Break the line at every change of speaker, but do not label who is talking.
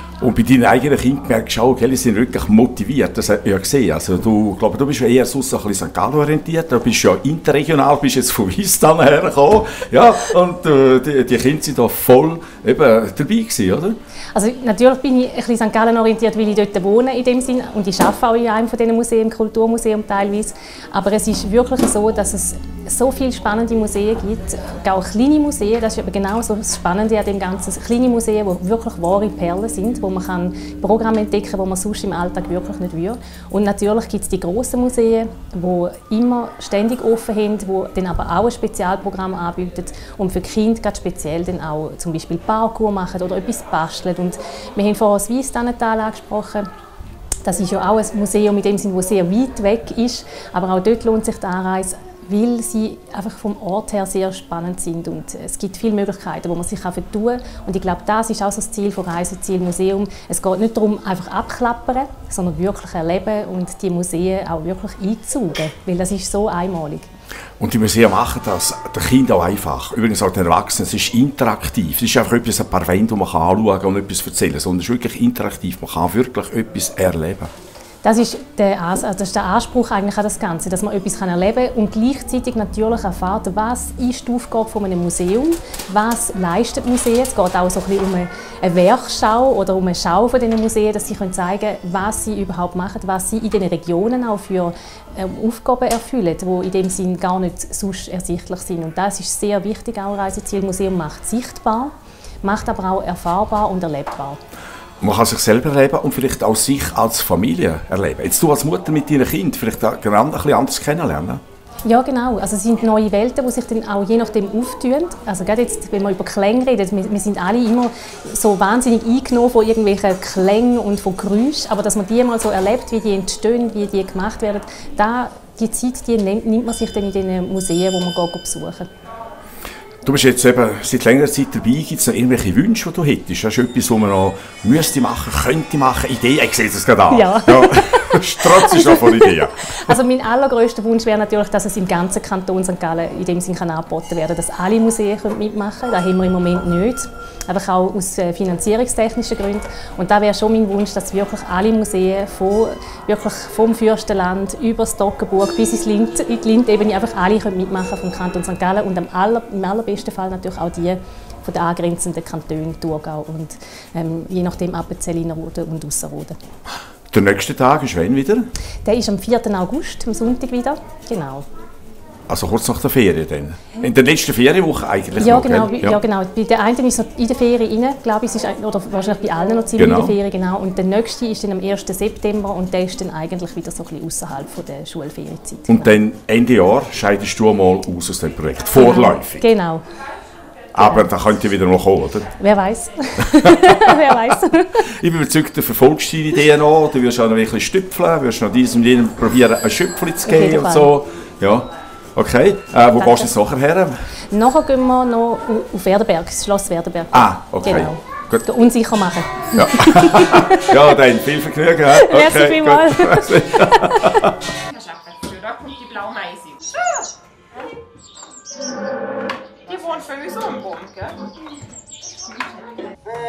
Und bei deinen eigenen Kindern merkst du auch, gell, die sind wirklich motiviert, das hat man ja gesehen. Also du, ich du bist ja eher so ein bisschen St. Gallen orientiert, du bist ja interregional, bist jetzt von Wiestan hergekommen, ja, und äh, die, die Kinder sind da voll eben dabei gewesen, oder?
Also natürlich bin ich ein bisschen St. Gallen orientiert, weil ich dort wohne in dem Sinn und ich arbeite auch in einem von diesen Museen, Kulturmuseum teilweise. Aber es ist wirklich so, dass es so viele spannende Museen gibt, auch kleine Museen, das ist eben genau so das Spannende an dem Ganzen. Kleine Museen, die wirklich wahre Perlen sind, wo man kann Programme entdecken kann, die man sonst im Alltag wirklich nicht würde. Und natürlich gibt es die grossen Museen, die immer ständig offen haben, die dann aber auch ein Spezialprogramm anbieten und für Kinder ganz speziell dann auch zum Beispiel Parkour machen oder etwas basteln. Und wir haben vorhin das Weisstannental angesprochen. Das ist ja auch ein Museum in dem Sinn, das sehr weit weg ist, aber auch dort lohnt sich die Anreise weil sie einfach vom Ort her sehr spannend sind und es gibt viele Möglichkeiten, wo man sich vertun kann. Und ich glaube, das ist auch das Ziel von Reiseziel Museum. Es geht nicht darum, einfach abklappern, sondern wirklich erleben und die Museen auch wirklich einzusaugen, weil das ist so einmalig.
Und die Museen machen das den Kindern auch einfach. Übrigens auch den Erwachsenen. Es ist interaktiv. Es ist einfach etwas, ein paar Wände, die man anschauen kann und etwas erzählen kann. Sondern es ist wirklich interaktiv. Man kann wirklich etwas erleben.
Das ist, der, also das ist der Anspruch eigentlich an das Ganze, dass man etwas erleben kann und gleichzeitig natürlich erfährt, was ist die Aufgabe von einem Museum, was leistet Museen. Es geht auch so ein bisschen um eine, Werkschau oder um eine Schau von diesen Museen, dass sie können zeigen können, was sie überhaupt machen, was sie in den Regionen auch für ähm, Aufgaben erfüllen, die in dem Sinn gar nicht sonst ersichtlich sind. Und das ist sehr wichtig, auch Reisezielmuseum macht sichtbar, macht aber auch erfahrbar und erlebbar.
Man kann sich selber erleben und vielleicht auch sich als Familie erleben. Jetzt du als Mutter mit deinem Kind vielleicht gerade ein bisschen anders kennenlernen.
Ja, genau. Also es sind neue Welten, die sich dann auch je nachdem auftun. Also gerade jetzt, wenn wir über Klänge reden, wir, wir sind alle immer so wahnsinnig eingenommen von irgendwelchen Klängen und von Geräuschen, aber dass man die mal so erlebt, wie die entstehen, wie die gemacht werden, da, die Zeit die nimmt, man sich dann in den Museen, wo man besuchen
Du bist jetzt eben seit längerer Zeit dabei. Gibt es noch irgendwelche Wünsche, die du hättest? Hast du etwas, was man noch müsste machen, könnte machen, Ideen? Ich sehe es gerade an.
Ja.
ja. Strotz ist auch von Ideen.
Also mein allergrößter Wunsch wäre natürlich, dass es im ganzen Kanton St. Gallen in dem Sinne kann angeboten werden dass alle Museen mitmachen können. Das haben wir im Moment nicht. Einfach auch aus äh, finanzierungstechnischen Gründen. Und da wäre schon mein Wunsch, dass wirklich alle Museen von, wirklich vom Fürstenland über das Toggenburg bis ins Lind, in die Lindebene einfach alle können mitmachen vom Kanton St. Gallen und am aller, im allerbesten Fall natürlich auch die von den angrenzenden Kantonen Thurgau und ähm, je nachdem Appenzell Innerrhoden und Ausserrhoden.
Der nächste Tag ist wann wieder?
Der ist am 4. August, am Sonntag wieder. Genau.
Also kurz nach der Ferien dann. In der letzten Ferienwoche eigentlich
Ja,
noch,
genau, ja. ja, genau. Bei der einen ist noch in der Ferien rein, glaube ich, ist, oder wahrscheinlich bei allen noch ziemlich
Genau.
in der Ferien, genau. Und der nächste ist dann am 1. September und der ist dann eigentlich wieder so ein bisschen außerhalb von der Schulferienzeit.
Und dann Ende Jahr scheidest du mal aus aus dem Projekt. Vorläufig.
Genau.
Aber da könnte wieder noch kommen, oder?
Wer weiß? Wer weiß?
Ich bin überzeugt, du verfolgst deine Ideen noch, du wirst auch noch ein bisschen stüpfeln, wirst noch diesem und jenem probieren, ein Schöpfchen zu geben und so. Ja, okay. Äh, wo
Danke.
gehst du nachher her?
Nachher gehen wir noch auf Werdenberg, das Schloss Werdenberg.
Ah, okay.
Genau.
Gut.
Unsicher machen.
Ja. ja, dann viel Vergnügen. hä?
Merci
Okay,
vielmals.
Gell?